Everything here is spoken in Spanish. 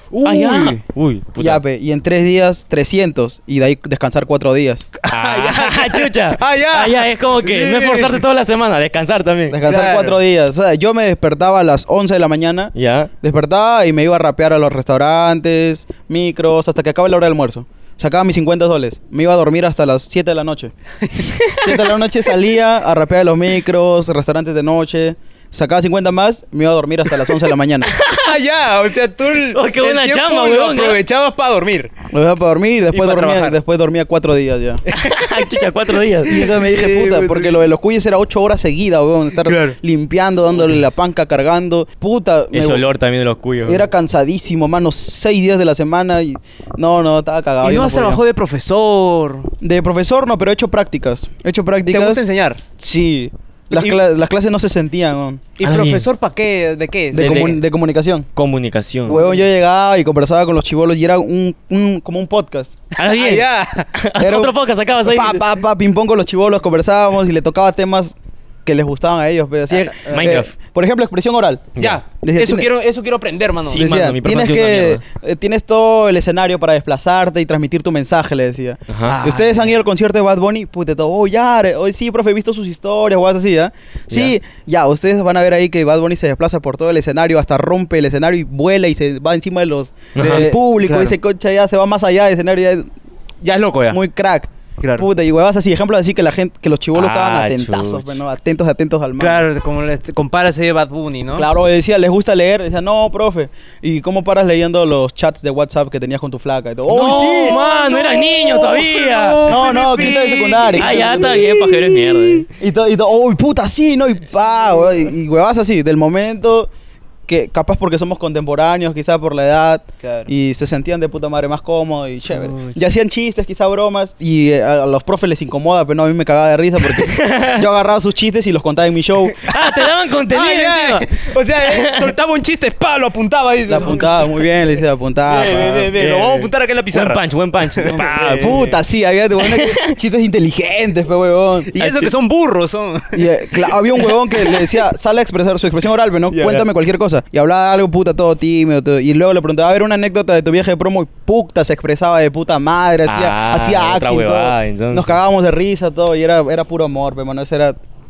Ah, bien. ya. Uy, puta. Ya, pe, y en tres días 300. Y de ahí descansar cuatro días. Ah, chucha. Ah, ya. Ah, ya, es como que no esforzarte toda la semana, descansar también. Descansar Claro. cuatro días. O sea, yo me despertaba a las 11 de la mañana. Ya. Despertaba y me iba a rapear a los restaurantes, micros, hasta que acabe la hora del almuerzo. Sacaba mis 50 soles. Me iba a dormir hasta las 7 de la noche. 7 de la noche salía a rapear a los micros, restaurantes de noche. Sacaba 50 más, me iba a dormir hasta las 11 de la mañana. Ah, ya. O sea, tú. el- Oh, qué el buena tiempo chamba, lo huevón, ¿eh? Aprovechabas para dormir. Me iba para dormir y después, para dormía, trabajar. después dormía 4 días ya. chucha, cuatro días. Y entonces me dije, puta, pues, porque lo de los cuyes era 8 horas seguidas, weón. Estar Claro. limpiando, dándole la panca, cargando. Puta. me- Ese olor también de los cuyos. Era cansadísimo, mano. 6 días de la semana y... No, no, estaba cagado. y yo no has podía. trabajado de profesor. De profesor no, pero he hecho prácticas. He hecho ¿Te prácticas. gusta enseñar? Sí. Las, Y- cla- las clases no se sentían, weón. ¿Y Ah, profesor para qué? ¿De qué? Ah, De, De- comun- de- de comunicación. Comunicación. Huevón, yo llegaba y conversaba con los chivolos y era un, un- como un podcast. Ah, bien. Ah, ya. Era Otro un- podcast sacabas ahí. Pa, pa, pa, ping pong con los chivolos, conversábamos y le tocaba temas que les gustaban a ellos. Pero así, eh, Ah, Minecraft. por ejemplo, expresión oral. Ya. Decía, eso, tiene- quiero, eso quiero aprender, mano. Sí. Decía, mano, mi profe tienes ha sido una que mierda. eh, tienes todo el escenario para desplazarte y transmitir tu mensaje, le decía. Ajá. ¿Y ¿Ustedes han ido al concierto de Bad Bunny? Puta, todo, oh, ya, re- hoy sí, profe, he visto sus historias, guas así, ¿ah? Sí, ya, ustedes van a ver ahí que Bad Bunny se desplaza por todo el escenario, hasta rompe el escenario y vuela y se va encima de los, Ajá. del público, Claro. y se concha ya, se va más allá del escenario, ya es Ya es loco, ya. muy crack. Claro. Puta, y huevas así, ejemplos así que la gente, que los chivolos estaban Ah, atentazos, chuch. pues, ¿no? Atentos, atentos al mar. Claro, como le comparas ahí de Bad Bunny, ¿no? Claro, decía, les gusta leer. Decía, no, profe. ¿Y cómo paras leyendo los chats de WhatsApp que tenías con tu flaca? Y todo, "Uy, No, sí! mano, era niño todavía. No, no, quinto de secundaria. Ah, ya está bien, pajero es mierda. eh. Y todo, y todo, uy, puta, sí, no, y pa, güey, y, y huevas así, del momento que capaz porque somos contemporáneos, quizá por la edad, Claro. y se sentían de puta madre más cómodos y chévere. Uy. Y hacían chistes, quizá bromas, y eh, a, a los profes les incomoda, pero no, a mí me cagaba de risa porque yo agarraba sus chistes y los contaba en mi show. Ah, te daban contenido Ah, ya. encima. O sea, eh, soltaba un chiste, pa, lo apuntaba ahí. La apuntaba muy bien, le decía, apuntaba. Bien, bien, pa". bien, bien. Lo Bien, vamos a bien. apuntar acá en la Buen pizarra. punch, buen punch. Pa, Ah, puta, sí, había bueno, que- chistes inteligentes, pe huevón. Y Ah, eso sí. que son burros, son. Y, eh, cla- había un huevón que le decía, sale a expresar su expresión oral, pero no, Ya, cuéntame cualquier cosa. Y hablaba algo, puta, todo tímido. todo- y luego le preguntaba, a ver, una anécdota de tu viaje de promo. Y puta, se expresaba de puta madre, hacía, Ah, hacía otra acting, huevada, todo. entonces. Nos cagábamos de risa, todo. Y era, era puro amor, pe, mano. Ese era...